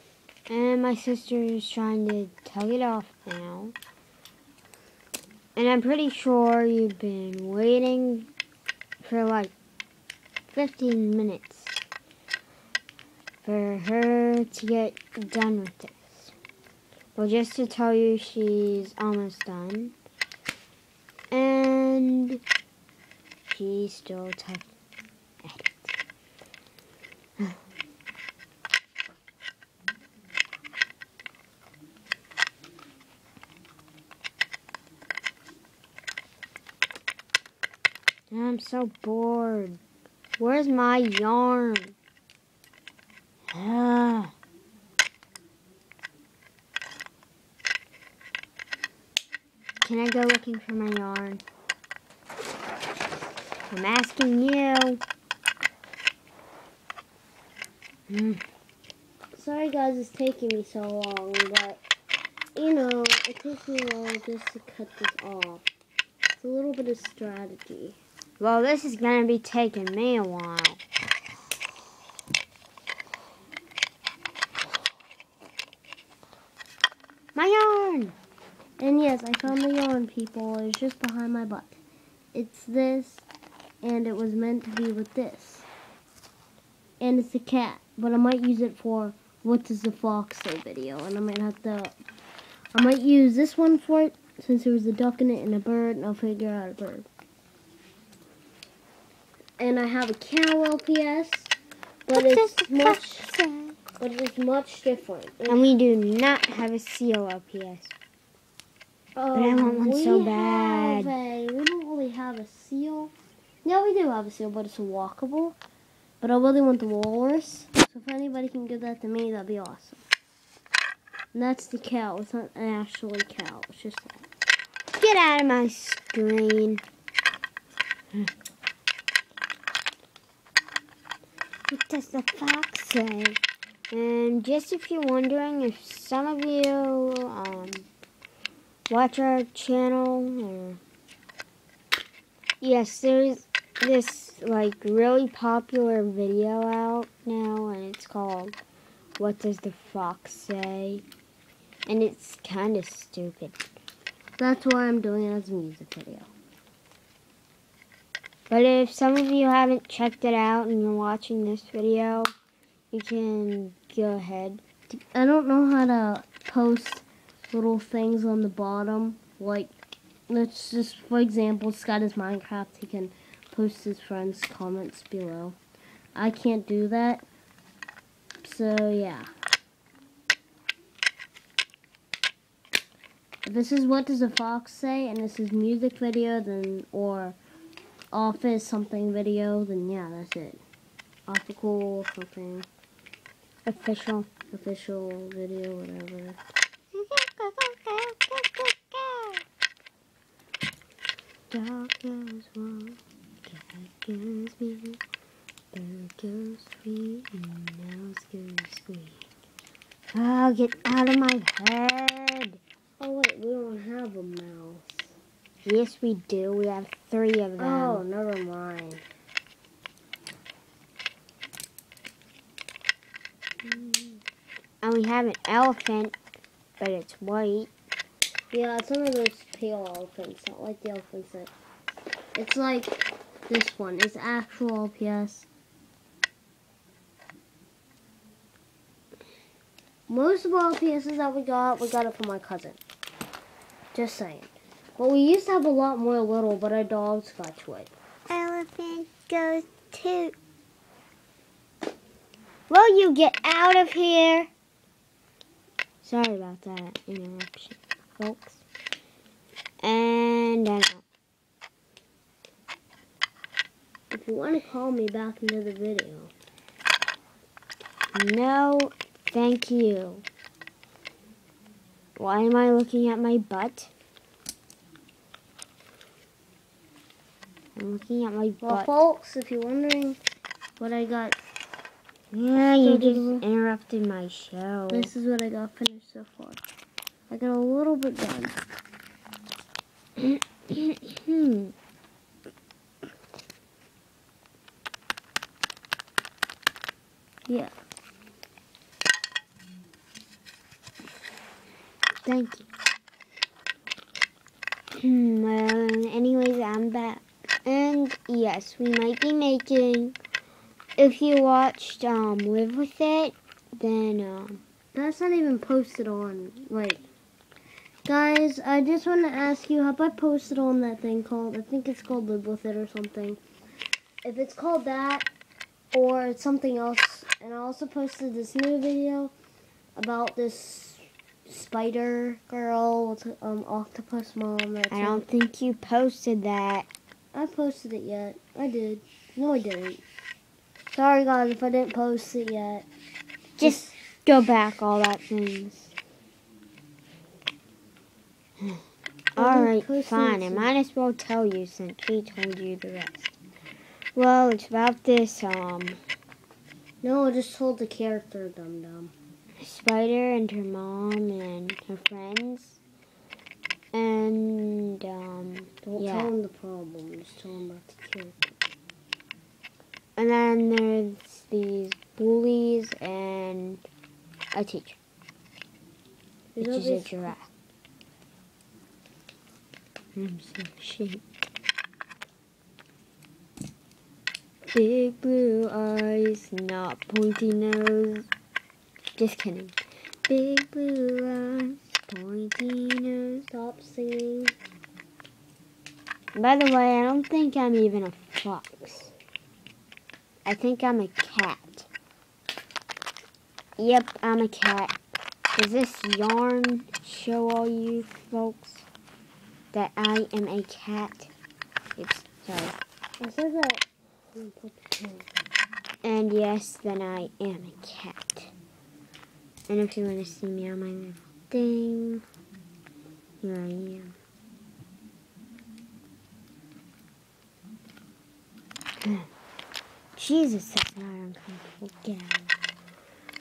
And my sister is trying to tug it off now. And I'm pretty sure you've been waiting for like 15 minutes for her to get done with this. Well, just to tell you, she's almost done. And she's still typing I'm so bored. Where's my yarn? Can I go looking for my yarn? I'm asking you. Mm. Sorry guys, it's taking me so long, but you know, it takes me a while just to cut this off. It's a little bit of strategy. Well, this is going to be taking me a while. My yarn! And yes, I found the yarn, people. It's just behind my butt. It's this, and it was meant to be with this. And it's a cat, but I might use it for what does the fox say video. And I might have to, I might use this one for it, since there was a duck in it and a bird, and I'll figure out a bird. And I have a cow LPS, but it's much, but it's much different. And we do not have a seal LPS. but I um, want one so bad. a- we don't really have a seal. Yeah, we do have a seal, but it's walkable. But I really want the walrus. So if anybody can give that to me, that'd be awesome. And that's the cow. It's not actually cow. It's just that. Get out of my screen. What does the fox say? And just if you're wondering if some of you um, watch our channel, or yes, there's this like really popular video out now, and it's called "What Does the Fox Say?" and it's kind of stupid. That's why I'm doing it as a music video. But if some of you haven't checked it out and you're watching this video, you can go ahead. I don't know how to post little things on the bottom. Like, let's just, for example, Scott is Minecraft. He can post his friends' comments below. I can't do that. So, yeah. This is what does a fox say, and this is music video, then, or office something video, then yeah, that's it. Official something, Official. official video, whatever. Goes one, cat goes meow, bird goes tweet, mouse goes squeak. Oh, get out of my head! Oh wait, we don't have a mouse. Yes, we do. We have three of them. Oh, never mind. And we have an elephant, but it's white. Yeah, it's one of those pale elephants, not like the elephants that. It's like this one. It's actual LPS. Most of all LPSs that we got, we got it from my cousin. Just saying. But we used to have a lot more little, but our dogs got to it. Elephant goes toot. Will you get out of here? Sorry about that interruption, folks. And out. If you want to call me back into the video. No, thank you. Why am I looking at my butt? I'm looking at my Well, folks, if you're wondering what I got, Yeah, you just interrupted my show. this is what I got finished so far. I got a little bit done. Yeah. Thank you. Hmm, well, anyways, I'm back. And yes, we might be making. If you watched um Live with It, then um That's not even posted on. Like, guys, I just want to ask you, have I posted on that thing called? I think it's called Live with It or something. If it's called that, or it's something else, and I also posted this new video about this spider girl with um octopus mom. That's I don't think you posted that. I posted it yet. I did. No, I didn't. Sorry, guys, if I didn't post it yet. Just go back all that things. All right, fine. I might as well tell you since he told you the rest. Well, it's about this um No, I just told the character, dum dum. spider and her mom and her friends, and um Don't Yeah. tell him the problem. Just tell him about the character. and then there's these bullies and a teacher, which is a giraffe. I'm so ashamed. Big blue eyes, not pointy nose. Just kidding. Big blue eyes, pointy. Stop singing. By the way, I don't think I'm even a fox. I think I'm a cat. Yep, I'm a cat. Does this yarn show all you folks that I am a cat? Oops, sorry. I said that. Put the pen. And yes, then I am a cat. And if you want to see me on my thing, here I am. Jesus, that's not uncomfortable. Get out.